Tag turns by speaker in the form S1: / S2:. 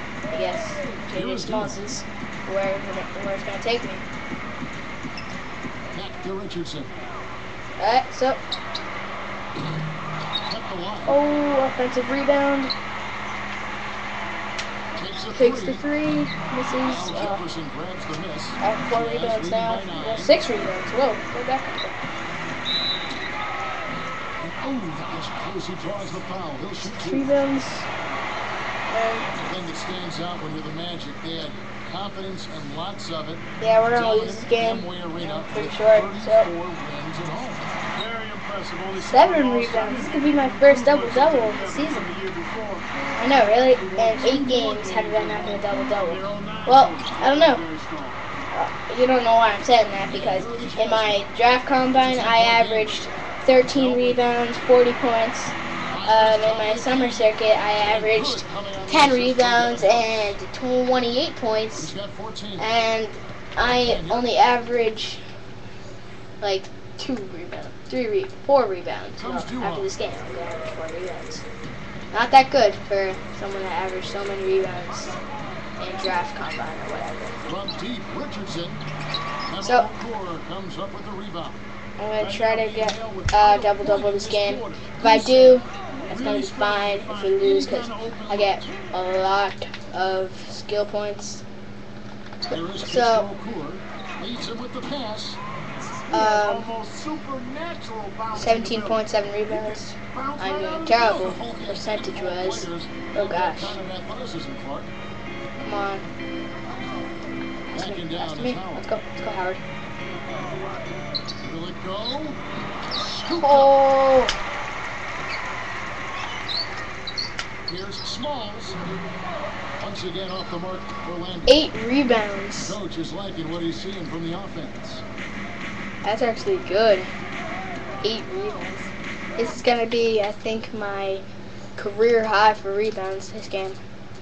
S1: I guess JJ Smalls is where, where it's going to take me.
S2: Back to Richardson.
S1: Alright, so,
S2: Cut the line.
S1: oh, offensive rebound.
S2: Takes
S1: the
S2: three.
S1: misses. Uh,
S2: Jefferson grabs the miss.
S1: Four rebounds now. Well, six rebounds. Whoa, go back.
S2: Oh, that was close. He draws the foul. He'll shoot two.
S1: rebounds. And
S2: The thing that stands out when you're the Magic, they had confidence and lots of it.
S1: yeah, we're gonna lose this game.
S2: Arena
S1: I'm pretty sure. So
S2: wins at home.
S1: Seven rebounds. This could be my first double double of the season. I know, really. And eight games have I not been a double double.
S3: Their own nine
S1: Well. I don't know. Uh, you don't know why I'm saying that because in my draft combine I averaged 13 rebounds, 40 points. Um, in my summer circuit I averaged 10 rebounds and 28 points. and I only average like two rebounds, three, re- four rebounds. Well,
S2: Comes Duhon.
S1: after this game, I'm gonna average four rebounds. Not that good for someone that averaged so many rebounds in draft combine or whatever.
S2: From deep, Richardson. And
S1: So-
S2: comes up with the rebound.
S1: I'm gonna try to get uh, double double this game. If I do, it's gonna be fine. If we lose, because I get a lot of skill points. So-
S2: Core. Him with the pass.
S1: Um,
S3: Almost supernatural bounce
S1: 17.7 rebounds. I mean,
S3: out of the
S1: terrible percentage-wise. Oh gosh.
S2: kind of athleticism, Clark.
S1: Come on. Pass to me. Let's go. Let's go, Howard.
S2: Will it go?
S1: Oh,
S2: Here's Smalls. Once again off the mark, Orlando.
S1: eight rebounds.
S2: Coach is liking what he's seeing from the offense.
S1: That's actually good. Eight rebounds. This is gonna be, I think, my career high for rebounds this game.